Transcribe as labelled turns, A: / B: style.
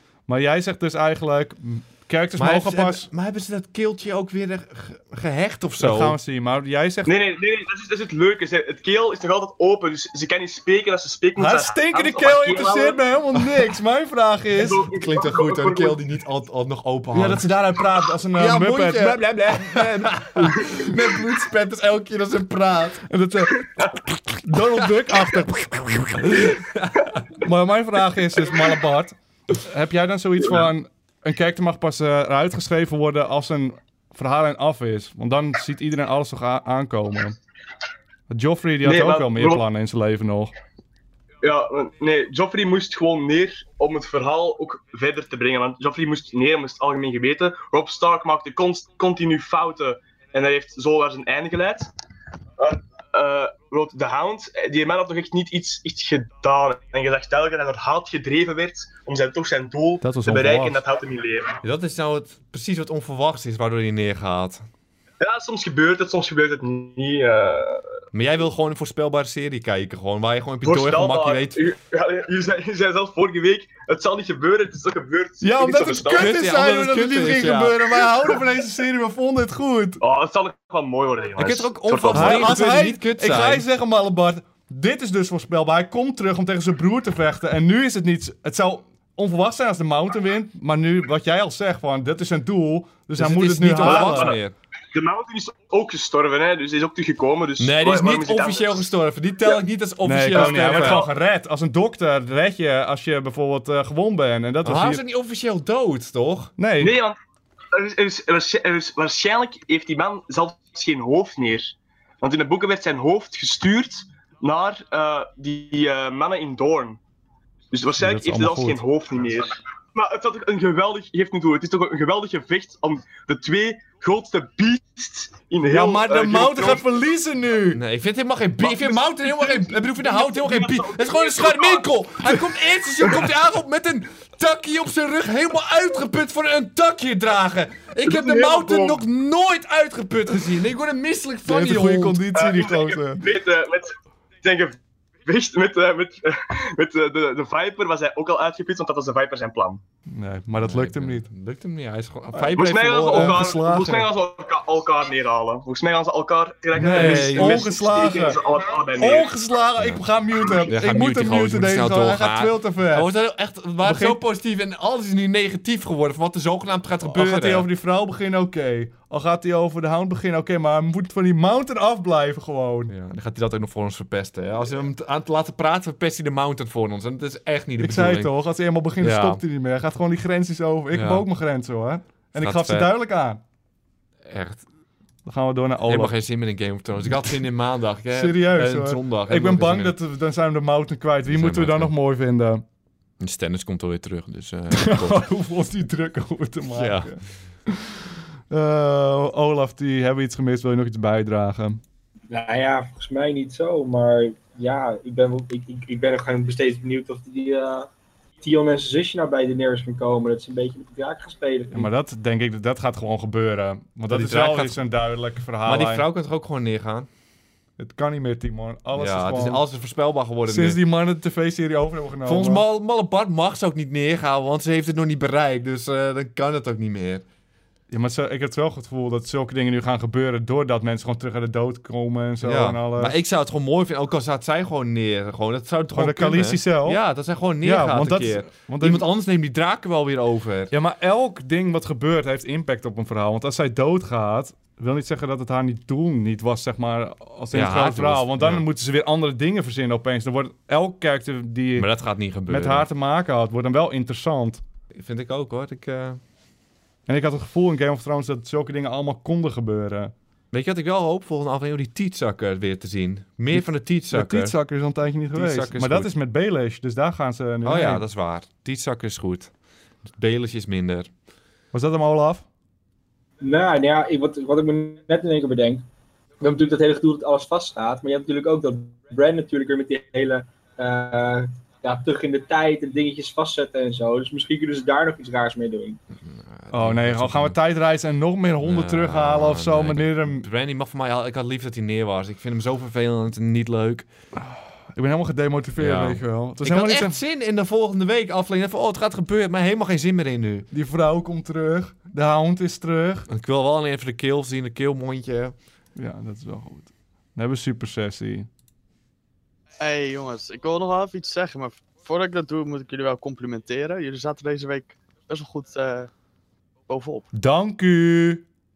A: Maar jij zegt dus eigenlijk... m, Characters
B: Maar hebben,
A: mogen
B: ze-
A: pas...
B: hebben- maar hebben ze dat keeltje ook weer eh, ge- gehecht of zo?
A: Dat gaan we zien. Maar jij zegt...
C: Nee, nee, nee, nee, dat, is, dat is het leuke. Ze- het keel is nog altijd open, dus ze kan niet spreken. Als ze spreekt, moet
A: Haar
C: ze
A: stinkende
C: hand op haar
A: keel interesseert me helemaal niks. Mijn vraag is...
C: houden.
B: Dat klinkt toch goed, hè? Een keel die niet altijd al nog open hangt.
A: Ja, dat ze daaruit praat als een eh,
B: Ja,
A: muppet.
B: mondje.
A: Bla, bla, bla.
B: Met bloedspetters elke keer als ze praat.
A: En dat ze... Donald Duck-achtig. maar mijn vraag is dus, Malabart... Heb jij dan zoiets van... Een character mag pas eh, eruit geschreven worden als een verhaallijn af is? Want dan ziet iedereen alles toch a- aankomen. Joffrey die had
C: Nee,
A: ook
C: maar-
A: wel meer
C: bro-
A: plannen in zijn leven nog.
C: Ja, want- nee, Joffrey moest gewoon neer om het verhaal ook verder te brengen. Want Joffrey moest neer om het algemeen geweten. Rob Stark maakte const- continu fouten en hij heeft zo naar zijn einde geleid. Maar, eh, Lord the Hound, eh, die man had nog echt niet iets, iets gedaan. En je zag telkens dat hij door haat gedreven werd om zijn, toch zijn doel
A: Dat was
C: te bereiken en
A: onverwacht.
C: dat houdt hem in leven.
B: Ja, dat is nou het, precies wat onverwachts is waardoor hij neergaat.
C: Ja, soms gebeurt het, soms gebeurt het niet. eh
B: Maar jij wil gewoon een voorspelbare serie kijken, gewoon, waar je gewoon op je doorgemak je weet...
C: U- ja, Jullie zei, jullie zei zelf vorige week, het zal niet gebeuren, het is toch gebeurd. Het is
A: Ja,
C: niet
A: omdat
C: zo
A: het
C: verstandig.
A: kut
B: Kut,
A: is,
B: ja,
A: zeiden we
B: omdat
A: dat
B: het
A: het niet
B: kut
A: ging
B: is, ja.
A: gebeuren. Wij houden van deze serie, we vonden het goed.
C: Oh, het zal ook wel mooi worden, jongens.
B: Je kunt er ook
C: Soort van
B: onverwachts
C: hype.
B: tegen
A: als
B: kunnen
A: hij,
B: niet kut
A: Ik ga
B: zijn.
A: je zeggen, Malabart, dit is dus voorspelbaar. Hij komt terug om tegen zijn broer te vechten. En nu is het niet... Het zou onverwacht zijn als de Mountain wint. Maar nu, wat jij al zegt, van, dit is zijn doel. Dus, hij moet het, nu
B: niet
A: halen.
B: onverwachts meer.
C: De Mountain is ook gestorven, hè, dus die is ook teruggekomen. Dus
B: Nee, die
C: waar-
B: is
C: waarom
B: niet
C: het
B: officieel
C: anders?
B: gestorven. Die tel ik niet als
A: Nee,
B: officieel
A: kan niet. Hij wordt gewoon
B: sterven.
A: gered. Als een dokter red je als je bijvoorbeeld eh gewond bent. En dat was
B: Maar hij
A: hier-
B: is ook niet officieel dood, toch?
A: Nee,
C: Nee, want er is, er is, er is- er is- waarschijnlijk heeft die man zelfs geen hoofd meer. Want in de boeken werd zijn hoofd gestuurd naar eh, die eh, mannen in Doorn. Dus waarschijnlijk
A: Dat
C: heeft
A: is
C: hij zelfs
A: allemaal
C: geen hoofd meer. Maar het had ook een geweldig, geeft niet toe, het is toch een geweldig gevecht om de twee grootste beasts in
B: Nou,
C: heel
A: Ja,
C: eh,
A: maar de
C: Game of
A: mountain gaat
C: Thrones-
A: verliezen nu.
B: Nee, ik vind helemaal geen bier. Ik vind
C: Maar-
B: Mountain helemaal geen... Ik bedoel, ik vind de hout helemaal geen bier. Het is gewoon een scharminkel. Hij komt eerst en zo komt hij aan op met een takje op zijn rug. Helemaal uitgeput voor een takje dragen. Ik heb de
C: heel dom.
B: Mountain nog nooit uitgeput gezien. Ik word er misselijk
A: Die
B: van,
A: heeft
B: die
A: een goede
B: hond.
A: conditie, die
C: Eh, ik
A: gozer.
C: Met, eh, met, ik denk, een gevecht met, eh, met, eh, met eh, de, de Viper was hij ook al uitgeput, want dat was de Viper zijn plan.
A: Nee, maar dat lukt hem niet.
B: Lukt hem niet. Hij is gewoon...
C: Volgens mij was
A: verloren,
C: Orkaan-
A: eh, geslagen.
C: volgens mij was Orkaan Ja, elkaar neerhalen. Volgens mij gaan ze elkaar direct
B: Nee,
C: een mes- een mes
B: ongeslagen.
C: steken ze alle- allebei neer.
A: Ongeslagen, ik ga muten.
B: Ja, ga
A: ik moet
B: muten,
A: hem
B: gozer,
A: muten
B: moet
A: deze
B: snel
A: gozer, Hij gaat
B: doorgaan.
A: veel te ver.
B: Hij
A: Oh,
B: wordt heel echt, we waren
A: Begin-
B: zo positief en alles is nu negatief geworden van wat er zogenaamd gaat
A: Al
B: gebeuren.
A: gaat hij over die vrouw beginnen, oké. Al gaat hij over de hound beginnen, oké. maar hij moet van die mountain afblijven gewoon.
B: Ja, dan gaat hij dat ook nog voor ons verpesten. Hè? Als we hem t- aan het laten praten, verpest hij de mountain voor ons. En dat is echt niet de
A: Ik zei
B: bedoeling.
A: het toch, als hij eenmaal begint,
B: Ja.
A: stopt hij niet meer. Hij gaat gewoon die grensjes over. Ik
B: Ja.
A: heb ook mijn grenzen hoor. En ik
B: Gaat
A: gaf ze
B: ver.
A: duidelijk aan.
B: Echt.
A: Dan gaan we door naar
B: Helemaal
A: Olaf.
B: geen zin meer in Game of Thrones. Ik had zin in maandag. hè.
A: Serieus
B: en
A: hoor.
B: zondag.
A: ik
B: Helemaal geen
A: ben bang
B: zin
A: dat we, dan zijn we de mountain kwijt. Wie
B: We
A: moeten we dan
B: zijn
A: nog mooi vinden?
B: in. Stennis komt alweer terug, dus... eh,
A: Oh, Hoe wordt die druk over te
B: Ja.
A: maken? Eh, Olaf, die hebben we iets gemist. Wil je nog iets bijdragen?
D: Nou ja, volgens mij niet zo. Maar ja, ik ben, wel- ik, ik, ik ben nog gewoon steeds benieuwd of die eh Tion en zijn zusje naar bij de Neers gaan komen. Dat ze een beetje met de draak gaan spelen.
A: Ja, maar dat denk ik, dat, dat gaat gewoon gebeuren. Want dat
B: die
A: is wel
B: draak
A: gaat...
B: gaat-
A: eens een duidelijk verhaal.
B: maar die vrouw kan toch ook gewoon neergaan?
A: Het kan niet meer, Timon. Alles
B: ja,
A: is gewoon...
B: het is, alles is voorspelbaar geworden
A: Sinds
B: nu.
A: die mannen de tv-serie over hebben genomen.
B: Volgens Mal, Malle Bart mag ze ook niet neergaan, want ze heeft het nog niet bereikt. Dus eh, dan kan het ook niet meer.
A: Ja, maar zo- ik heb het wel het gevoel dat zulke dingen nu gaan gebeuren... doordat mensen gewoon terug uit de dood komen en zo
B: ja.
A: en alles.
B: Maar ik zou het gewoon mooi vinden, ook al staat zij gewoon neer. Gewoon, dat zou het gewoon
A: Gewoon de Khaleesi
B: kunnen.
A: zelf?
B: Ja, dat zij gewoon neergaat
A: ja, want
B: een
A: dat,
B: keer.
A: want dat-
B: Iemand anders neemt die draken wel weer over.
A: Ja, maar elk ding wat gebeurt heeft impact op een verhaal. Want als zij doodgaat, wil niet zeggen dat het haar niet doel niet was, zeg maar, als in
B: Ja,
A: het grote
B: haar doel
A: verhaal.
B: is-
A: Want dan
B: ja.
A: moeten ze weer andere dingen verzinnen opeens. Dan wordt elk karakter die
B: Maar dat gaat niet gebeuren.
A: met haar te maken had, wordt dan wel interessant.
B: Vind ik ook hoor. Ik, eh,
A: En ik had het gevoel in Game of Thrones dat zulke dingen allemaal konden gebeuren.
B: Weet je wat ik wel hoop? Volgende aflevering die tietzakker weer te zien. Meer
A: Die-
B: van de
A: De
B: tietzakker.
A: Tietzakker is al een tijdje niet geweest.
B: Tietzakker
A: Maar
B: is
A: dat
B: goed.
A: is met Baelish, dus daar gaan ze nu
B: Oh ja,
A: heen.
B: dat is waar. Tietzakker is goed. Beletje is minder.
A: Was dat hem al af?
D: Nou, nou ja, ik- wat, wat ik me net in één keer bedenk. We hebben natuurlijk dat hele gedoe dat alles vaststaat. Maar je hebt natuurlijk ook dat brand natuurlijk weer met die hele... eh, ja, terug in de tijd en dingetjes vastzetten en zo. Dus misschien kunnen ze daar nog iets raars mee doen.
A: Oh nee,
B: dat is
A: gaan we
B: ook-
A: tijdreizen en nog meer honden
B: Ja,
A: terughalen of zo,
B: nee,
A: meneer hem...
B: Brandy mag voor mij al. Ik had lief dat hij neer was. Ik vind hem zo vervelend en niet leuk.
A: Ik ben helemaal gedemotiveerd,
B: Ja.
A: weet je wel. Het was
B: ik had
A: helemaal
B: echt
A: niet zo-
B: zin in de volgende week aflevering. Van, oh, het gaat gebeuren. Maar helemaal geen zin meer in nu.
A: Die vrouw komt terug. De hound is terug.
B: Ik wil wel alleen even de keel zien, de keelmondje.
A: Ja, dat is wel goed. Dan hebben we super sessie.
E: hey, jongens, ik wil nog wel even iets zeggen, maar voordat ik dat doe moet ik jullie wel complimenteren. Jullie zaten deze week best wel goed eh, bovenop.
A: Dank u.